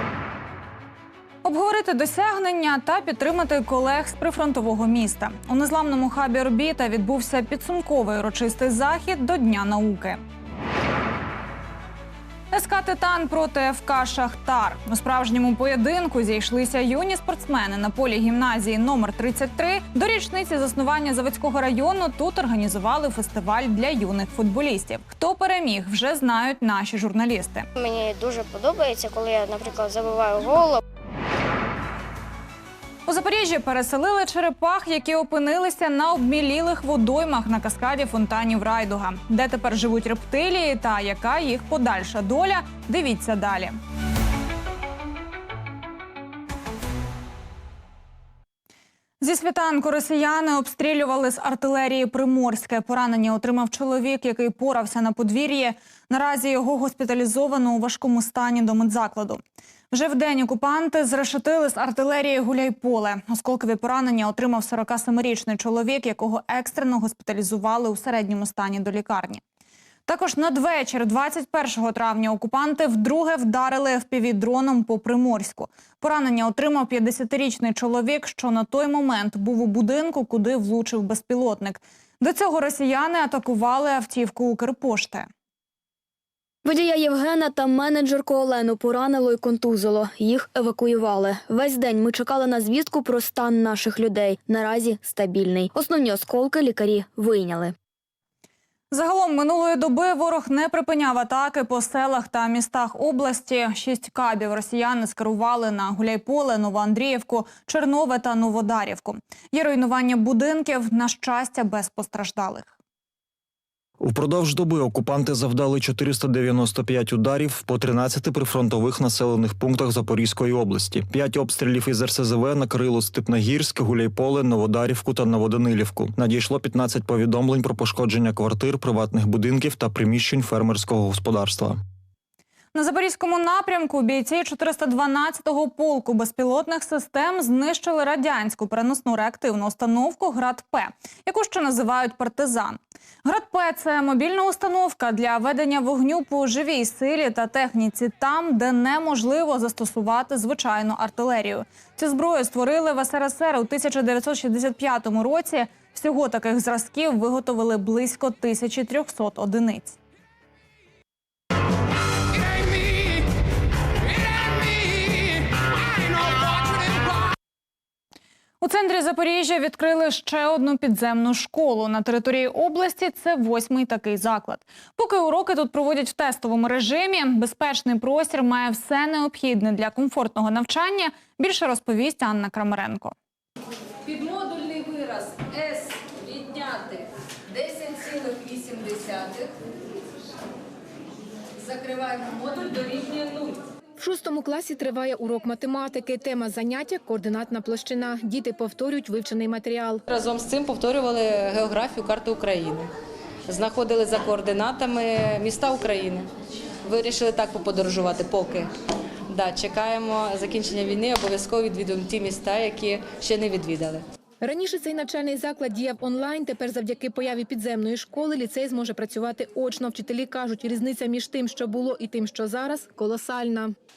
Обговорити досягнення та підтримати колег з прифронтового міста. У незламному хабі орбіта відбувся підсумковий урочистий захід до Дня науки. СК Титан проти ФК Шахтар. У справжньому поєдинку зійшлися юні спортсмени на полі гімназії номер 33 До річниці заснування заводського району тут організували фестиваль для юних футболістів. Хто переміг, вже знають наші журналісти. Мені дуже подобається, коли я, наприклад, забиваю гол. У Запоріжжі переселили черепах, які опинилися на обмілілих водоймах на каскаді фонтанів Райдуга. Де тепер живуть рептилії та яка їх подальша доля? Дивіться далі. Зі світанку росіяни обстрілювали з артилерії Приморське. Поранення отримав чоловік, який порався на подвір'ї. Наразі його госпіталізовано у важкому стані до медзакладу. Вже в день окупанти зрешетили з артилерії Гуляйполе. Осколкові поранення отримав 47-річний чоловік, якого екстрено госпіталізували у середньому стані до лікарні. Також надвечір, 21 травня, окупанти вдруге вдарили FPV-дроном по Приморську. Поранення отримав 50-річний чоловік, що на той момент був у будинку, куди влучив безпілотник. До цього росіяни атакували автівку Укрпошти. Водія Євгена та менеджерку Олену поранило і контузило. Їх евакуювали. Весь день ми чекали на звістку про стан наших людей. Наразі стабільний. Основні осколки лікарі вийняли. Загалом минулої доби ворог не припиняв атаки по селах та містах області. Шість кабів росіяни скерували на Гуляйполе, Новоандріївку, Чернове та Новодарівку. Є руйнування будинків, на щастя, без постраждалих. Упродовж доби окупанти завдали 495 ударів по 13 прифронтових населених пунктах Запорізької області. П'ять обстрілів із РСЗВ накрило Степногірськ, Гуляйполе, Новодарівку та Новоданилівку. Надійшло 15 повідомлень про пошкодження квартир, приватних будинків та приміщень фермерського господарства. На Запорізькому напрямку бійці 412-го полку безпілотних систем знищили радянську переносну реактивну установку «Град-П», яку ще називають «Партизан». «Град-П» – це мобільна установка для ведення вогню по живій силі та техніці там, де неможливо застосувати звичайну артилерію. Цю зброю створили в СРСР у 1965 році. Всього таких зразків виготовили близько 1300 одиниць. У центрі Запоріжжя відкрили ще одну підземну школу. На території області це восьмий такий заклад. Поки уроки тут проводять в тестовому режимі, безпечний простір має все необхідне для комфортного навчання. Більше розповість Анна Крамаренко. Підмодульний вираз S відняти 10,8. Закриваємо модуль дорівнює 0. В шостому класі триває урок математики. Тема заняття координатна площина. Діти повторюють вивчений матеріал. Разом з цим повторювали географію карти України. Знаходили за координатами міста України. Вирішили так поподорожувати поки. Да, чекаємо закінчення війни, обов'язково відвідуємо ті міста, які ще не відвідали. Раніше цей навчальний заклад діяв онлайн. Тепер, завдяки появі підземної школи, ліцей зможе працювати очно. Вчителі кажуть, різниця між тим, що було, і тим, що зараз, колосальна.